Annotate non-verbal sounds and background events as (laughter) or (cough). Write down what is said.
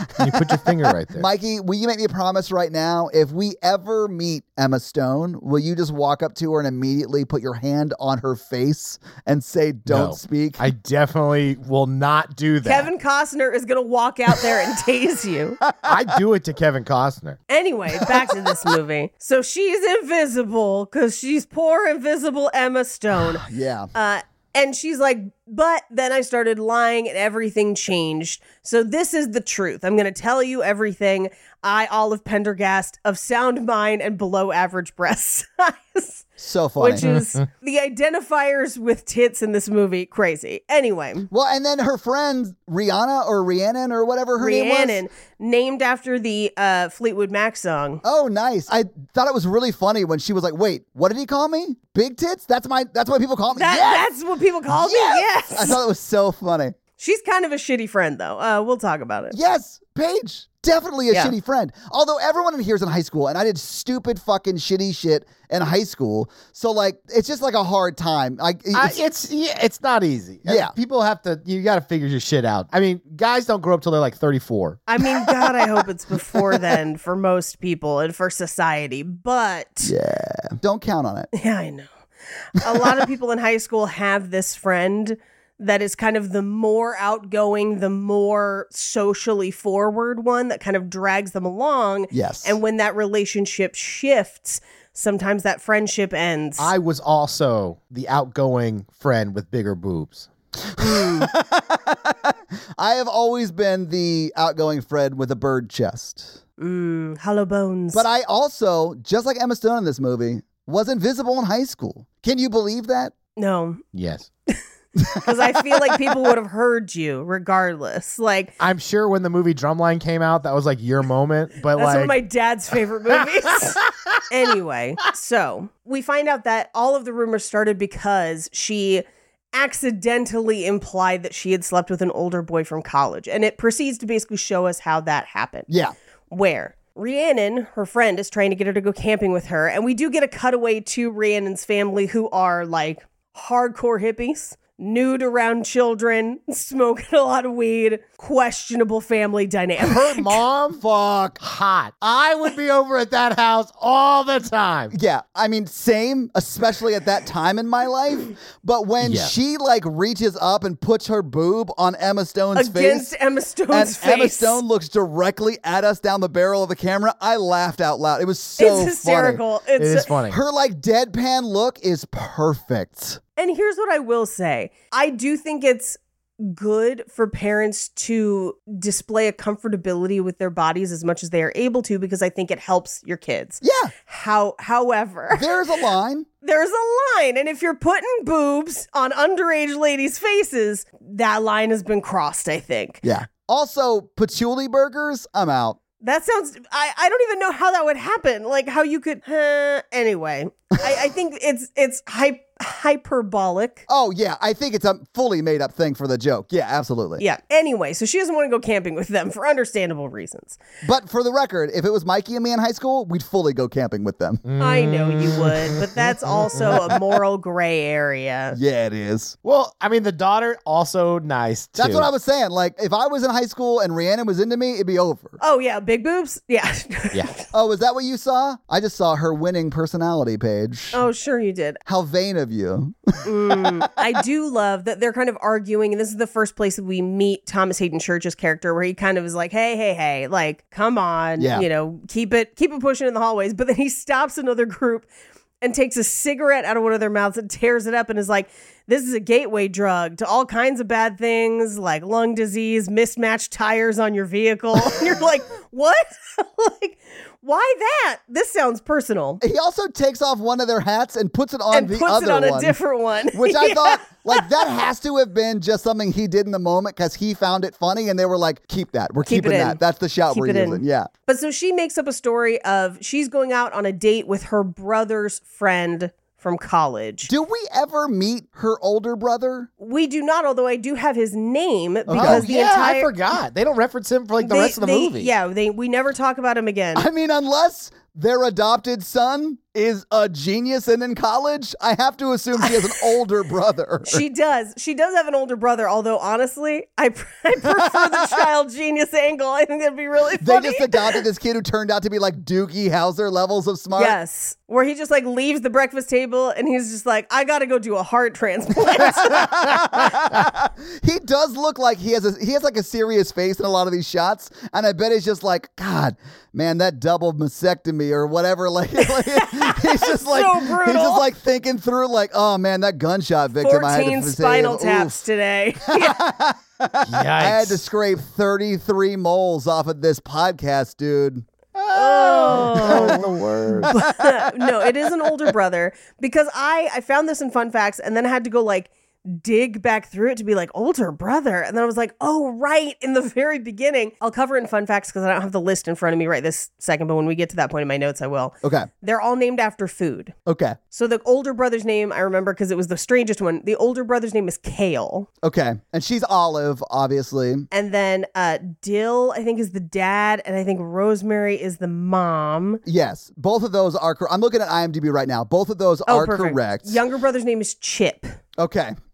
And you put your finger right (laughs) there. Mikey, will you make me a promise right now? If we ever meet Emma Stone, will you just walk up to her and immediately put your hand on her face and say, "Don't No. speak"? I definitely will not do that. (laughs) Kevin Costner is going to walk out there and (laughs) tase you. I do it to Kevin Costner. Anyway, back to (laughs) this movie. So she's invisible because she's poor, invisible Emma Stone. (sighs) yeah. Uh, and she's like, but then I started lying and everything changed. So this is the truth. I'm going to tell you everything. I, Olive Pendergast, of sound mind and below average breast size, So (laughs) funny. which (laughs) is the identifiers with tits in this movie. Crazy. Anyway. well, and then her friend Rihanna or Rhiannon or whatever her name Rhiannon, was. named after the uh, Fleetwood Mac song. Oh, nice! I thought it was really funny when she was like, "Wait, what did he call me? Big tits? That's my. That's why people call me." That, Oh, yes! That's what people call Yes! me. I Yes. thought it was so funny. She's kind of a shitty friend, though. Uh, we'll talk about it. Yes, Paige. Definitely a Yeah. shitty friend. Although everyone in here is in high school, and I did stupid fucking shitty shit in high school. So like, it's just like a hard time. Like, I, it's, it's yeah, it's not easy. Uh, Yeah. people have to. You got to figure your shit out. I mean, guys don't grow up till they're like thirty four. I mean, God, I hope it's (laughs) before then for most people and for society. But yeah, don't count (laughs) on it. (laughs) yeah, I know. A lot of people in high school have this friend that is kind of the more outgoing, the more socially forward one that kind of drags them along. Yes. And when that relationship shifts, sometimes that friendship ends. I was also the outgoing friend with bigger boobs. I have always been the outgoing Fred with a bird chest. Mm, hollow bones. But I also, just like Emma Stone in this movie, was invisible in high school. Can you believe that? no, Yes, because I feel like people would have heard you regardless. Like I'm sure when the movie Drumline came out, that was like your moment. But that's like, one of my dad's favorite (laughs) movies. anyway, so we find out that all of the rumors started because she accidentally implied that she had slept with an older boy from college, and it proceeds to basically show us how that happened. Yeah. where Rhiannon, her friend, is trying to get her to go camping with her. And we do get a cutaway to Rhiannon's family, who are like hardcore hippies, nude around children, (laughs) smoking a lot of weed, questionable family dynamic. (laughs) her mom fuck hot. I would be over at that house all (laughs) the time. Yeah, I mean, same, especially at that time in my life. But when Yeah. she like reaches up and puts her boob on Emma Stone's Against face, Emma and Stone's face. Emma Stone looks directly at us down the barrel of the camera, I laughed out loud. It was so it's hysterical. It It's uh, is funny. Funny. Her like deadpan look is perfect. And here's what I will say I do think it's good for parents to display a comfortability with their bodies as much as they are able to because I think it helps your kids. Yeah, How however, there's a line. (laughs) there's a line and if you're putting boobs on underage ladies' faces, that line has been crossed, I think. Yeah. Also, patchouli burgers. I'm out. That sounds I, I don't even know how that would happen. Like how you could huh, anyway. I, I think it's it's hy- hyperbolic. Oh yeah, I think it's a fully made up thing for the joke. Yeah, absolutely. Yeah. Anyway, so she doesn't want to go camping with them for understandable reasons. But for the record, if it was Mikey and me in high school, we'd fully go camping with them. I know you would, but that's also a moral gray area. Yeah, it is. Well, I mean, the daughter also nice. Too. That's what I was saying. Like, if I was in high school and Rhiannon was into me, it'd (laughs) be over. Oh yeah, big boobs? Yeah. (laughs) Yeah, Oh, is that what you saw? I just saw her winning personality page. (laughs) oh, sure you did. How vain of you. Mm. I do love that they're kind of arguing, and this is the first place that we meet Thomas Hayden Church's character, where he kind of is like, "Hey, hey, hey, like, come on, Yeah. you know, keep it, keep it pushing in the hallways." But then he stops another group and takes a cigarette out of one of their mouths and tears it up, and is like, "This is a gateway drug to all kinds of bad things, like lung disease, mismatched tires on your vehicle." (laughs) and you're like, "What? (laughs) like, why that? This sounds personal." He also takes off one of their hats and puts it on and the puts other it on one, a different (laughs) (laughs) one, Which I Yeah. thought, like, that has to have been just something he did in the moment because he found it funny and they were like, keep that. We're Keep it keeping in. that. That's the shout Keep we're it in. using. Yeah. But so she makes up a story of she's going out on a date with her brother's friend from college. Do we ever meet her older brother? we do not, although I do have his name because oh, the yeah, entire I forgot. They don't reference him for like the they- rest of the they- movie. (laughs) Yeah, they we never talk about him again. I mean, unless their adopted son is a genius and in college. I have to assume she has an older (laughs) brother. She does. She does have an older brother, although honestly, I, pr- (laughs) I prefer (laughs) the child genius angle. I think that'd be really They funny. just adopted this kid who turned out to be like Doogie Howser levels of smart. yes, where he just like leaves the breakfast table and he's just like, I gotta go do a (laughs) heart transplant. he does look like he has a he has like a serious face in a lot of these shots, and I bet he's just like, God, man, that double mastectomy or whatever. (laughs) Like, like, he's just like he's brutal. just like thinking through like, oh man, that gunshot victim. I had to 14 save. spinal Oof. taps today. Yikes. I had to scrape 33 moles off of this podcast, dude. oh. (laughs) the worst. no, it is an older brother because I I found this in fun facts and then I had to go like dig back through it to be like older brother and then I was like, "Oh, right, in the very beginning." I'll cover it in fun facts cuz I don't have the list in front of me right this second, but when we get to that point in my notes I will. Okay. They're all named after food. Okay. So the older brother's name I remember cuz it was the strangest one. The older brother's name is Kale. Okay. And she's Olive, obviously. And then uh Dill I think is the dad and I think Rosemary is the mom. Yes. Both of those are correct. I'm looking at IMDb right now. Both of those are Oh, perfect. correct. Younger brother's name is Chip. Okay.